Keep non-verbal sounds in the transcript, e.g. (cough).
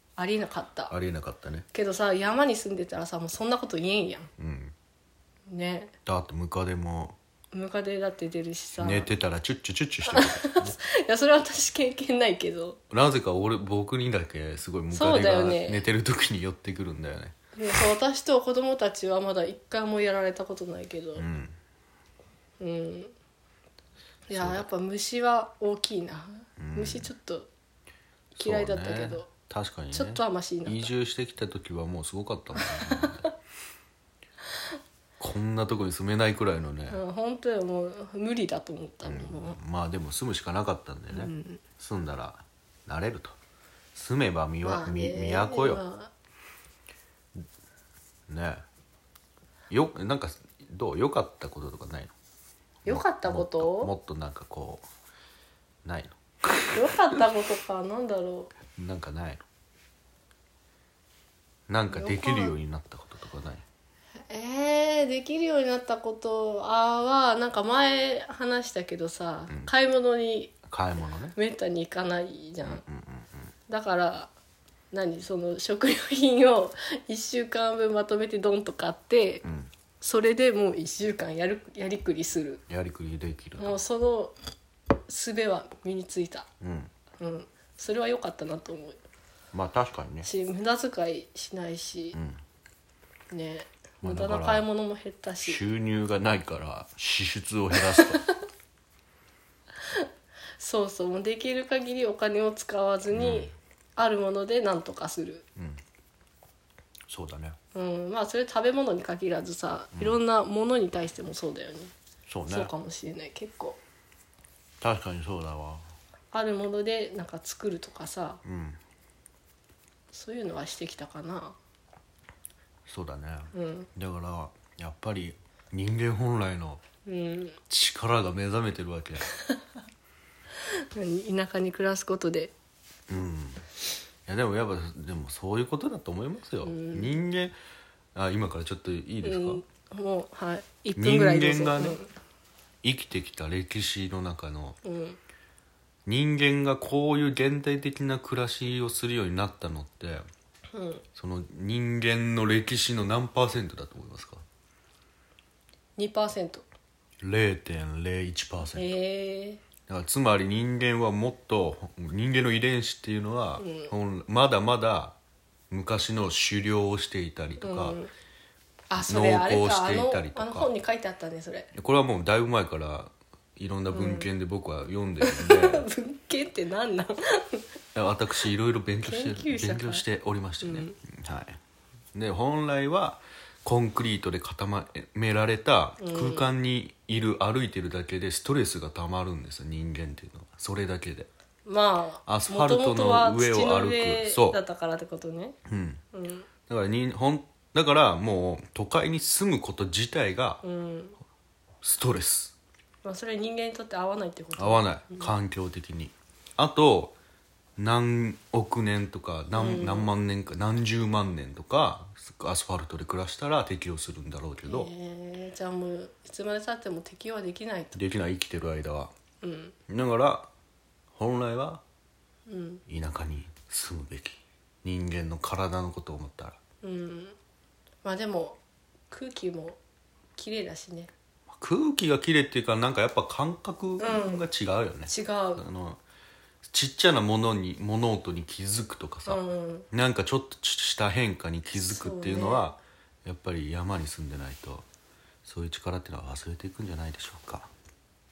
ありえなかったありえなかったねけどさ山に住んでたらさもうそんなこと言えんやうんんねだってムカデもムカデだって出るしさ寝いてたらチュッチュチュッチ (laughs) ュしてたやそれは私経験ないけどなぜか俺僕にだけすごいムカそうデだがよね寝てる時に寄ってくるんだよねでもさ私と子供たちはまだ一回もやられたことないけどうんうん、いややっぱ虫は大きいな、虫ちょっと嫌いだったけそうど、ね確かにねちょっとはマシにな移った住してきた時はもうすごかった (laughs) もんねこんなとこに住めないくらいのね、うん、本当よもう無理だと思った、もまあでも住むしかなかったんでね、住んだら慣れると住めばうみまわ、あみね都よまあねよなんかどう良かったこととかないの良かったこもっともっとなんかこうない良かったことかなんだろのなんかないのなんかできるようになったこととかないうえー、できるようになったことあーはなんか前話したけどさ、買い物に買い物ねめったに行かないじゃん,、だから何その食料品を (laughs) 1週間分まとめてドンと買って、うんそれでもう1週間やるやりくりするやりくりできるもうその術は身についたうんうんそれは良かったなと思うまあ確かにねし無駄遣いしないしう、んねまあ無駄なだから買い物も減ったし収入がないから支出を減ら (laughs) すとそうそうもうできる限りお金を使わずに、あるものでなんとかするそうだねうん、まあそれ食べ物に限らずさいろんなものに対してもそうだよね、そうねそうかもしれない結構確かにそうだわあるものでなんか作るとかさうんそういうのはしてきたかなそうだね、うんだからやっぱり人間本来のうん (laughs) 力が目覚めてるわけ田舎に暮らすことでいやでもやっぱでもそういうことだと思いますよ、人間あ今からちょっといいですか、うん、もうはい1分ぐらいどうぞ人間がね生きてきた歴史の中のうんうん人間がこういう現代的な暮らしをするようになったのってうん、その人間の歴史の何パーセントだと思いますか2% 0.01%、へえだからつまり人間はもっと人間の遺伝子っていうのは、本まだまだ昔の狩猟をしていたりとか、あそれあれ濃厚かあしていのたりとかあの本に書いてあったねそれ (laughs) これはもうだいぶ前からいろんな文献で僕は読んでるんで、 (laughs) だか文献って何なんら私いろいろ勉強して研究者か勉強しておりましてね、はいで本来はコンクリートで固められた空間にいる、歩いてるだけでストレスがたまるんですよ人間っていうのはそれだけでまあアスファルトの上を歩く元々は土の上そうだったからってことねうんうんだからにほんだからもう都会に住むこと自体がうんストレスまあそれは人間にとって合わないってこと合わない環境的にあと何億年とか何,、何万年か何十万年とかアスファルトで暮らしたら適応するんだろうけど、へえじゃあもういつまでたっても適応はできないとできない生きてる間はうんだから本来はうん田舎に住むべき人間の体のことを思ったら、うんまあでも空気も綺麗だしね空気がきれいっていうかなんかやっぱ感覚が違うよね、違うあのちっちゃなものに物音に気づくとかさ、うんなんかちょっとした変化に気づくっていうのはやっぱり山に住んでないとそういう力っていうのは忘れていくんじゃないでしょうか。